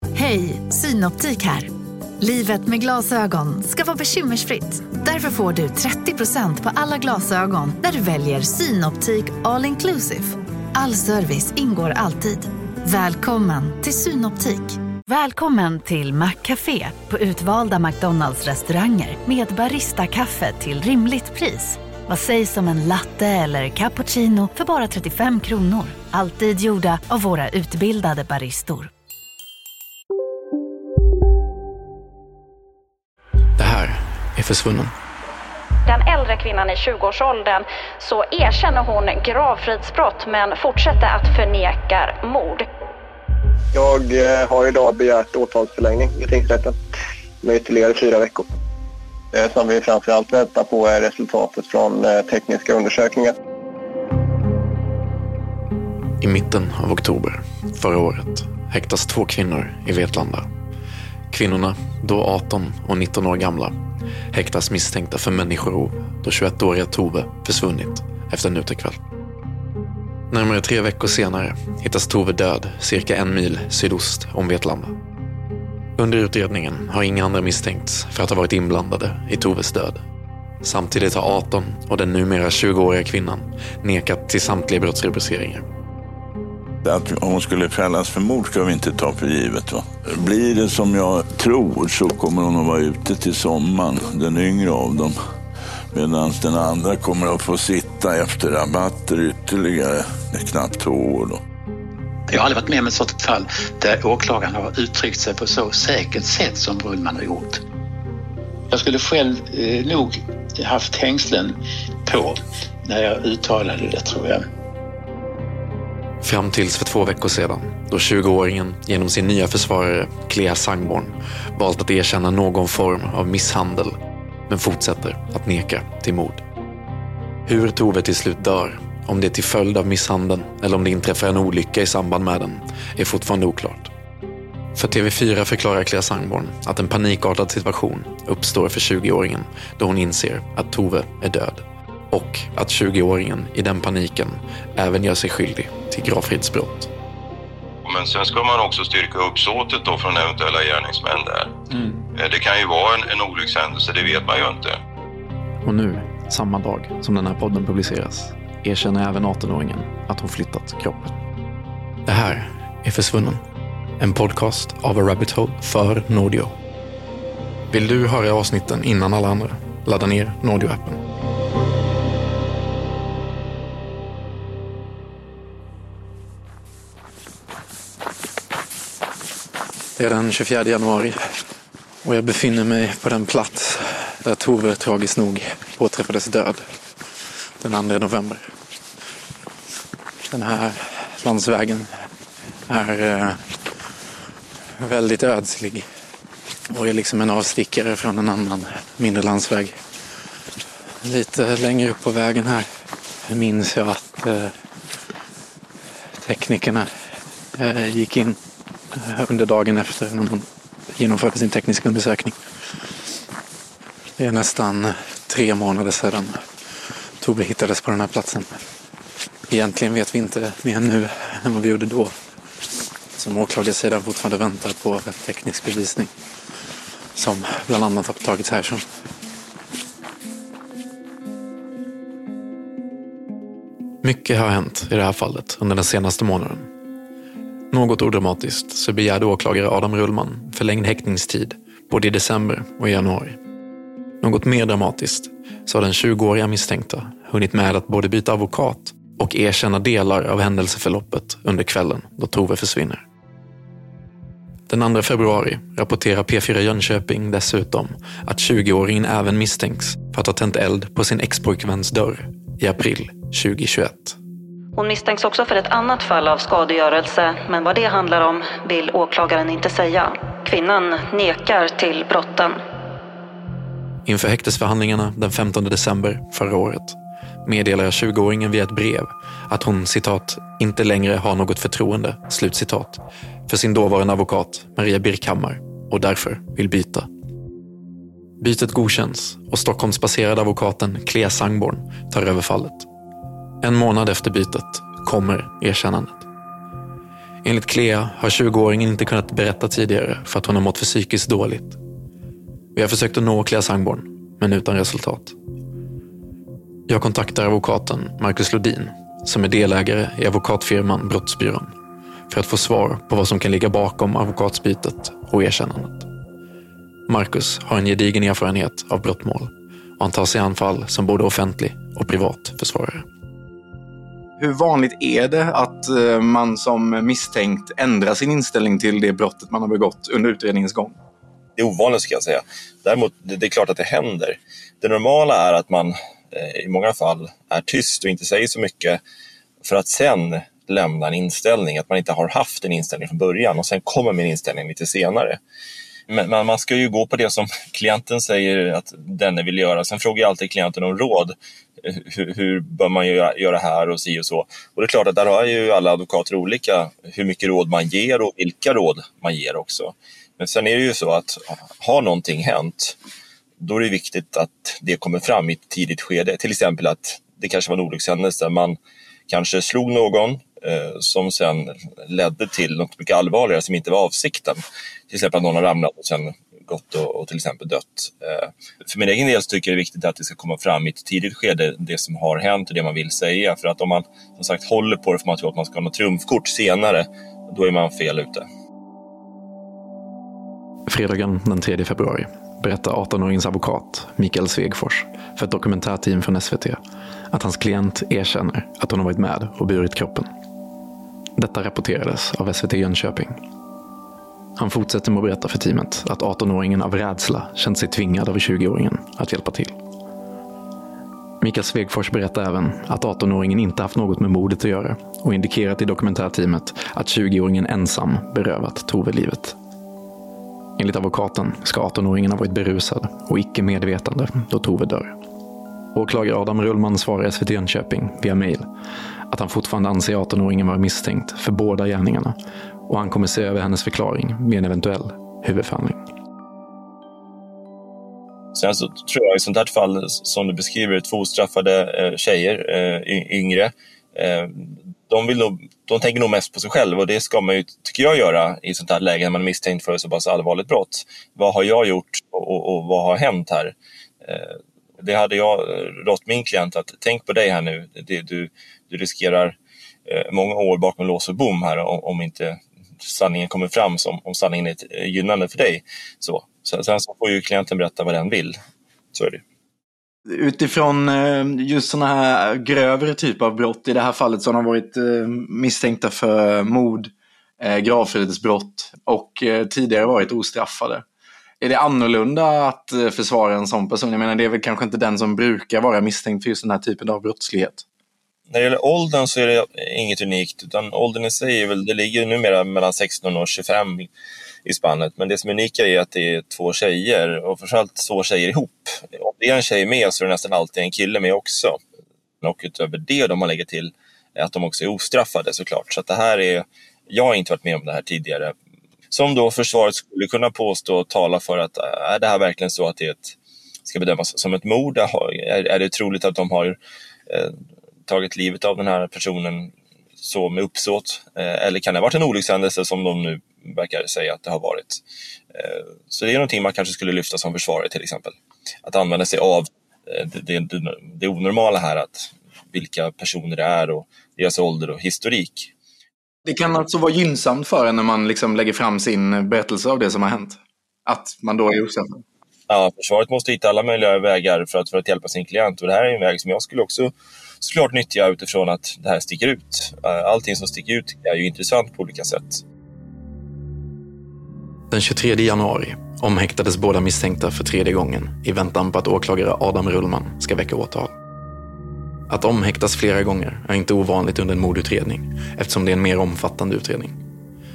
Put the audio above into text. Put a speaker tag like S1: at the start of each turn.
S1: Hej, Synoptik här. Livet med glasögon ska vara bekymmersfritt. Därför får du 30% på alla glasögon när du väljer Synoptik All Inclusive. All service ingår alltid. Välkommen till Synoptik. Välkommen till Maccafé på utvalda McDonalds restauranger med Baristakaffe till rimligt pris. Vad sägs om en latte eller cappuccino för bara 35 kronor? Alltid gjorda av våra utbildade baristor.
S2: Försvunnen.
S3: Den äldre kvinnan i 20-årsåldern så erkänner hon gravfridsbrott men fortsätter att förneka mord.
S4: Jag eh, har idag begärt åtalsförlängning i tingsrätten med ytterligare fyra veckor. Det som vi framförallt väntar på är resultatet från eh, tekniska undersökningar.
S2: I mitten av oktober förra året häktas två kvinnor i Vetlanda. Kvinnorna, då 18 och 19 år gamla, häktas misstänkta för människorov då 21-åriga Tove försvunnit efter en utekväll. Närmare tre veckor senare hittas Tove död cirka en mil sydost om Vetlanda. Under utredningen har inga andra misstänkts för att ha varit inblandade i Toves död. Samtidigt har 18 och den numera 20-åriga kvinnan nekat till samtliga brottsrubriceringar.
S5: Att hon skulle fällas för mord ska vi inte ta för givet. Va? Blir det som jag tror så kommer hon att vara ute till sommaren, den yngre av dem. Medan den andra kommer att få sitta efter rabatter ytterligare knappt två år. Då.
S6: Jag har aldrig varit med om ett sådant fall där åklagaren har uttryckt sig på så säkert sätt som Brullman har gjort. Jag skulle själv eh, nog haft hängslen på när jag uttalade det tror jag.
S2: Fram tills för två veckor sedan, då 20-åringen genom sin nya försvarare Clea Sangborn valt att erkänna någon form av misshandel, men fortsätter att neka till mord. Hur Tove till slut dör, om det är till följd av misshandeln eller om det inträffar en olycka i samband med den, är fortfarande oklart. För TV4 förklarar Clea Sangborn att en panikartad situation uppstår för 20-åringen då hon inser att Tove är död och att 20-åringen i den paniken även gör sig skyldig till gravfridsbrott.
S7: Men sen ska man också styrka uppsåtet då från eventuella gärningsmän där. Eh, Det kan ju vara en, en olyckshändelse, det vet man ju inte.
S2: Och nu, samma dag som den här podden publiceras, erkänner även 18-åringen att hon flyttat kroppen. Det här är Försvunnen. En podcast av A Rabbit Hole för Nordio. Vill du höra avsnitten innan alla andra? Ladda ner Nordio-appen. Det är den 24 januari och jag befinner mig på den plats där Tove tragiskt nog påträffades död den 2 november. Den här landsvägen är eh, väldigt ödslig och är liksom en avstickare från en annan mindre landsväg. Lite längre upp på vägen här minns jag att eh, teknikerna eh, gick in under dagen efter när man genomförde sin tekniska undersökning. Det är nästan tre månader sedan Tove hittades på den här platsen. Egentligen vet vi inte mer nu än vad vi gjorde då. Som åklagarsidan fortfarande väntar på teknisk bevisning. Som bland annat har tagits härifrån. Mycket har hänt i det här fallet under den senaste månaden. Något odramatiskt så begärde åklagare Adam Rullman förlängd häktningstid både i december och i januari. Något mer dramatiskt så har den 20-åriga misstänkta hunnit med att både byta advokat och erkänna delar av händelseförloppet under kvällen då Tove försvinner. Den 2 februari rapporterar P4 Jönköping dessutom att 20-åringen även misstänks för att ha tänt eld på sin expojkväns dörr i april 2021.
S3: Hon misstänks också för ett annat fall av skadegörelse, men vad det handlar om vill åklagaren inte säga. Kvinnan nekar till brotten.
S2: Inför häktesförhandlingarna den 15 december förra året meddelar 20-åringen via ett brev att hon citat inte längre har något förtroende, slutcitat, för sin dåvarande advokat Maria Birkhammar och därför vill byta. Bytet godkänns och Stockholmsbaserade advokaten Clea Sangborn tar över fallet. En månad efter bytet kommer erkännandet. Enligt Clea har 20-åringen inte kunnat berätta tidigare för att hon har mått för psykiskt dåligt. Vi har försökt att nå Clea Sangborn, men utan resultat. Jag kontaktar advokaten Marcus Lodin, som är delägare i advokatfirman Brottsbyrån, för att få svar på vad som kan ligga bakom advokatsbytet och erkännandet. Marcus har en gedigen erfarenhet av brottmål och han tar sig an fall som både offentlig och privat försvarare.
S8: Hur vanligt är det att eh, man som misstänkt ändrar sin inställning till det brottet man har begått under utredningens gång?
S9: Det är ovanligt ska jag säga. Däremot, det är klart att det händer. Det normala är att man eh, i många fall är tyst och inte säger så mycket för att sen lämna en inställning, att man inte har haft en inställning från början och sen kommer min inställning lite senare. Men, men, man ska ju gå på det som klienten säger att denne vill göra. Sen frågar jag alltid klienten om råd. Hur, hur bör man göra, göra här och si och så. Och det är klart att där har ju alla advokater olika hur mycket råd man ger och vilka råd man ger också. Men sen är det ju så att har någonting hänt, då är det viktigt att det kommer fram i ett tidigt skede. Till exempel att det kanske var en olyckshändelse. Man kanske slog någon Eh, som sen ledde till något mycket allvarligare som inte var avsikten. Till exempel att någon har ramlat och sen gått och, och, till exempel dött. Eh, för min egen del så tycker jag det är viktigt att det ska komma fram i ett tidigt skede, det som har hänt och det man vill säga. För att om man som sagt håller på det för man tror att man ska ha något trumfkort senare, då är man fel ute.
S2: Fredagen den 3 februari berättar 18-åringens advokat Mikael Svegfors för ett dokumentärteam från SVT att hans klient erkänner att hon har varit med och burit kroppen. Detta rapporterades av SVT Jönköping. Han fortsätter med att berätta för teamet att 18-åringen av rädsla känt sig tvingad av 20-åringen att hjälpa till. Mikael Svegfors berättar även att 18-åringen inte haft något med mordet att göra och indikerat i dokumentärteamet att 20-åringen ensam berövat Tove livet. Enligt advokaten ska 18-åringen ha varit berusad och icke medvetande då Tove dör. Åklagare Adam Rullman svarar SVT Jönköping via mail att han fortfarande anser 18-åringen vara misstänkt för båda gärningarna och han kommer se över hennes förklaring med en eventuell huvudförhandling.
S9: Sen så tror jag i sånt här fall som du beskriver, två ostraffade eh, tjejer, eh, yngre, eh, de, vill nog, de tänker nog mest på sig själv och det ska man ju, tycker jag, göra i sånt här läge när man är misstänkt för så pass allvarligt brott. Vad har jag gjort och, och, och vad har hänt här? Eh, det hade jag eh, rått min klient att tänk på dig här nu. Det, du, du riskerar eh, många år bakom lås och bom här om, om inte sanningen kommer fram, som, om sanningen är ett eh, gynnande för dig. Så. Sen så får ju klienten berätta vad den vill. Så är det.
S8: Utifrån eh, just sådana här grövre typer av brott, i det här fallet så har de varit eh, misstänkta för mord, gravfridsbrott och tidigare varit ostraffade. Är det annorlunda att eh, försvara en sån person? Jag menar, det är väl kanske inte den som brukar vara misstänkt för just den här typen av brottslighet?
S9: När det gäller åldern så är det inget unikt, utan åldern i sig är väl, det ligger numera mellan 16 och 25 i spannet. Men det som är unika är att det är två tjejer och framförallt två tjejer ihop. Om det är en tjej med så är det nästan alltid en kille med också. Och utöver det de man lägger till att de också är ostraffade såklart. Så att det här är, jag har inte varit med om det här tidigare. Som då försvaret skulle kunna påstå och tala för att äh, är det här verkligen så att det ska bedömas som ett mord? Är det troligt att de har eh, tagit livet av den här personen så med uppsåt? Eh, eller kan det ha varit en olyckshändelse som de nu verkar säga att det har varit? Eh, så det är någonting man kanske skulle lyfta som försvarare till exempel. Att använda sig av eh, det, det, det onormala här, att vilka personer det är och deras ålder och historik.
S8: Det kan alltså vara gynnsamt för en när man liksom lägger fram sin berättelse av det som har hänt? Att man då är osäker?
S9: Ja, försvaret måste hitta alla möjliga vägar för att, för att hjälpa sin klient och det här är en väg som jag skulle också såklart nyttiga utifrån att det här sticker ut. Eh, allting som sticker ut är ju intressant på olika sätt.
S2: Den 23 januari omhäktades båda misstänkta för tredje gången i väntan på att åklagare Adam Rullman ska väcka åtal. Att omhäktas flera gånger är inte ovanligt under en mordutredning eftersom det är en mer omfattande utredning.